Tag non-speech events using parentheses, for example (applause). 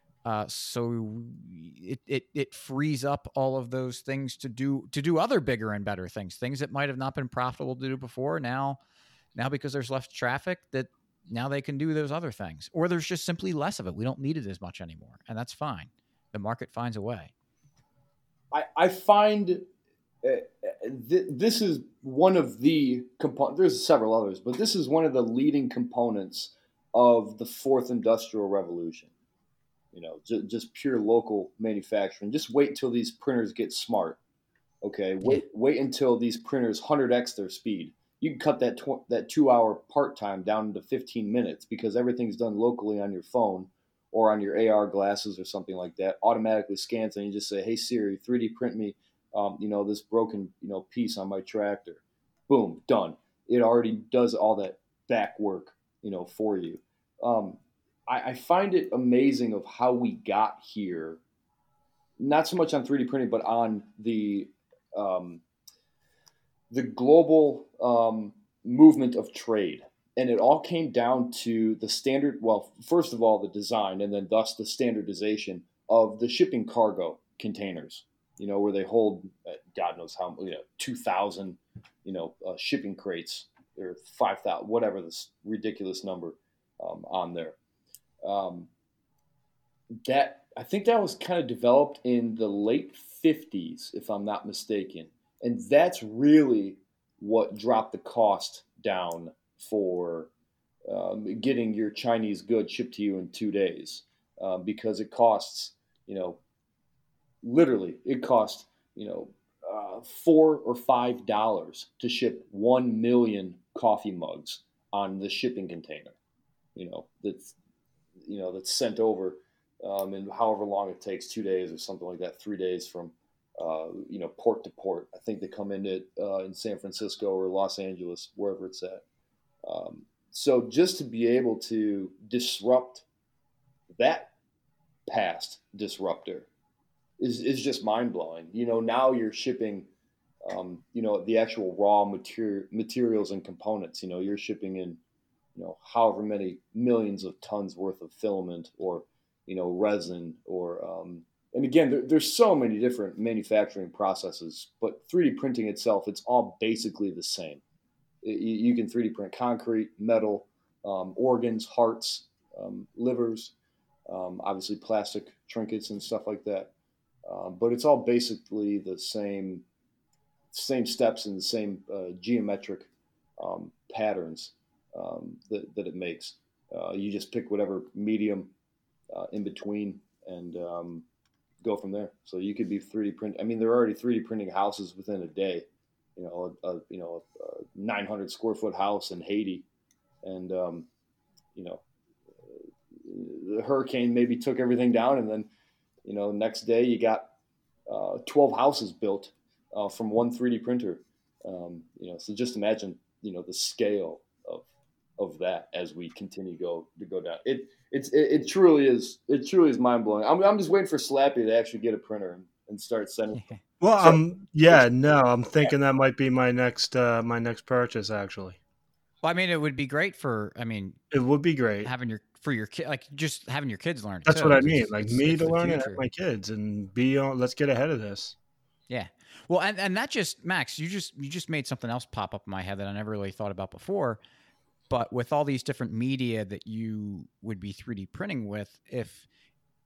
Uh, so it, it it frees up all of those things to do to do other bigger and better things, things that might have not been profitable to do before. Now, now because there's less traffic, that now they can do those other things, or there's just simply less of it. We don't need it as much anymore, and that's fine. The market finds a way. I, I find uh, th- this is one of the components. There's several others, but this is one of the leading components of the fourth industrial revolution. You know, j- just pure local manufacturing. Just wait until these printers get smart. Okay, wait wait until these printers 100x their speed. You can cut that tw- that two hour part time down into 15 minutes because everything's done locally on your phone or on your AR glasses or something like that. Automatically scans and you just say, "Hey Siri, 3D print me." um, you know, this broken, you know, piece on my tractor. Boom, done. It already does all that back work, you know, for you. Um, I, I find it amazing of how we got here. Not so much on 3D printing, but on the um, the global um, movement of trade. And it all came down to the standard, well, first of all, the design, and then thus the standardization of the shipping cargo containers you know, where they hold uh, God knows how you know two thousand, you know, uh, shipping crates or five thousand, whatever this ridiculous number um, on there. Um, that I think that was kind of developed in the late fifties, if I'm not mistaken, and that's really what dropped the cost down for um, getting your Chinese goods shipped to you in two days, uh, because it costs you know literally it costs, you know uh, four or five dollars to ship one million coffee mugs on the shipping container you know that's you know that's sent over um, and however long it takes two days or something like that three days from uh, you know port to port. I think they come in it uh, in san francisco or los angeles wherever it's at um, so just to be able to disrupt that past disruptor is is just mind blowing. You know, now you're shipping, um, you know, the actual raw material materials and components. You know, you're shipping in, you know, however many millions of tons worth of filament or, you know, resin or, um, and again, there, there's so many different manufacturing processes, but 3D printing itself, it's all basically the same. You, can 3D print concrete, metal, um, organs, hearts, um, livers, um, obviously plastic trinkets and stuff like that. Um, but it's all basically the same same steps and the same uh, geometric um, patterns that, that it makes. Uh, you just pick whatever medium uh, in between and um, go from there. So you could be 3D print. I mean, they're already 3D printing houses within a day. You know, a, a you know a 900 square foot house in Haiti, and um, you know the hurricane maybe took everything down, and then you know next day you got uh, 12 houses built uh, from one 3D printer. Um, you know, so just imagine you know the scale of of that as we continue go to go down. It it's it, it truly is it truly is mind blowing. I'm I'm just waiting for Slappy to actually get a printer and, and start sending. (laughs) Well, so, um, yeah, no, I'm thinking that might be my next uh, my next purchase actually. Well, I mean, it would be great for. I mean, it would be great having your for your kid, like just having your kids learn. That's too. what I mean. Like it's, me it's to learn it, my kids, and be on. Let's get ahead of this. Yeah. Well, and and that just Max, you just you just made something else pop up in my head that I never really thought about before. But with all these different media that you would be 3D printing with, if